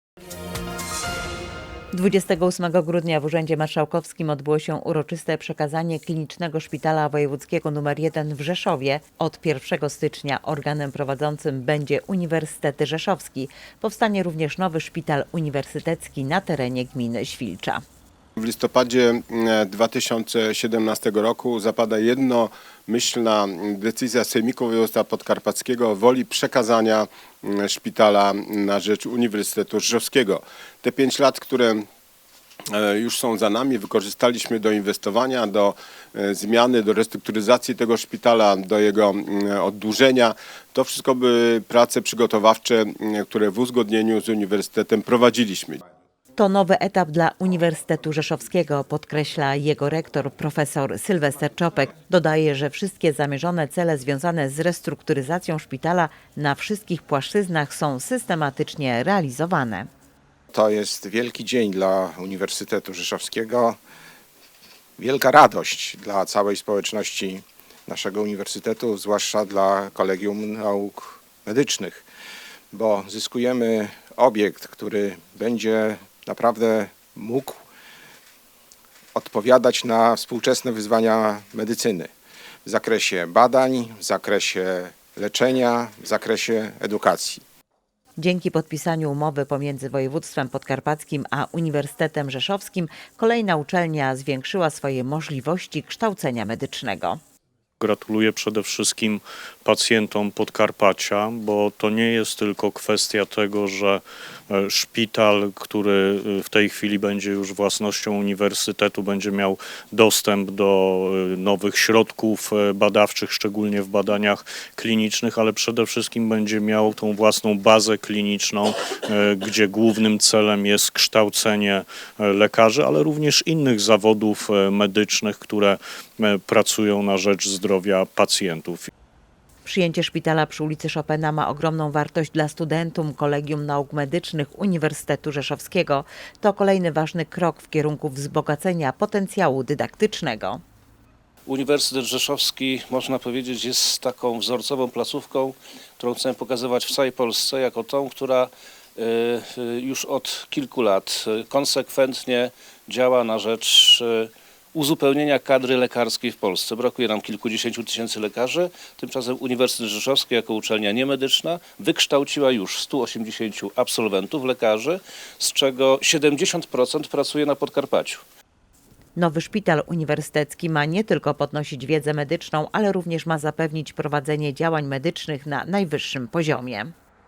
28 grudnia w Urzędzie Marszałkowskim odbyło się uroczyste przekazanie Klinicznego Szpitala Wojewódzkiego nr 1 w Rzeszowie. Od 1 stycznia organem prowadzącym będzie Uniwersytet Rzeszowski. Powstanie również nowy szpital uniwersytecki na terenie gminy Świlcza. W listopadzie e, 2017 roku zapada jednomyślna decyzja Sejmiku Województwa Podkarpackiego o woli przekazania mm, szpitala na rzecz Uniwersytetu Rzeszowskiego. Te pięć lat, które e, już są za nami, wykorzystaliśmy do inwestowania, do e, zmiany, do restrukturyzacji tego szpitala, do jego mm, oddłużenia. To wszystko były prace przygotowawcze, mm, które w uzgodnieniu z uniwersytetem prowadziliśmy. To nowy etap dla Uniwersytetu Rzeszowskiego, podkreśla jego rektor profesor Sylwester Czopek. Dodaje, że wszystkie zamierzone cele związane z restrukturyzacją szpitala na wszystkich płaszczyznach są systematycznie realizowane. To jest wielki dzień dla Uniwersytetu Rzeszowskiego, wielka radość dla całej społeczności naszego uniwersytetu, zwłaszcza dla Kolegium Nauk Medycznych, bo zyskujemy obiekt, który będzie naprawdę mógł odpowiadać na współczesne wyzwania medycyny w zakresie badań, w zakresie leczenia, w zakresie edukacji. Dzięki podpisaniu umowy pomiędzy województwem podkarpackim a Uniwersytetem Rzeszowskim kolejna uczelnia zwiększyła swoje możliwości kształcenia medycznego. Gratuluję przede wszystkim pacjentom Podkarpacia, bo to nie jest tylko kwestia tego, że szpital, który e, w tej chwili będzie już własnością uniwersytetu, będzie miał dostęp do e, nowych środków e, badawczych, szczególnie w badaniach klinicznych, ale przede wszystkim będzie miał tą własną bazę kliniczną, e, gdzie głównym celem jest kształcenie e, lekarzy, ale również innych zawodów e, medycznych, które e, pracują na rzecz zdrowia pacjentów. Przyjęcie szpitala przy ulicy Chopina ma ogromną wartość dla studentum Kolegium Nauk Medycznych Uniwersytetu Rzeszowskiego. To kolejny ważny krok w kierunku wzbogacenia potencjału dydaktycznego. Uniwersytet Rzeszowski, można powiedzieć, jest taką wzorcową placówką, którą chcemy pokazywać w całej Polsce, jako tą, która y, y, już od kilku lat y, konsekwentnie działa na rzecz uzupełnienia kadry lekarskiej w Polsce. Brakuje nam kilkudziesięciu tysięcy lekarzy, tymczasem Uniwersytet Rzeszowski jako uczelnia niemedyczna wykształciła już 180 absolwentów lekarzy, z czego 70% pracuje na Podkarpaciu. Nowy szpital uniwersytecki ma nie tylko podnosić wiedzę medyczną, ale również ma zapewnić prowadzenie działań medycznych na najwyższym poziomie.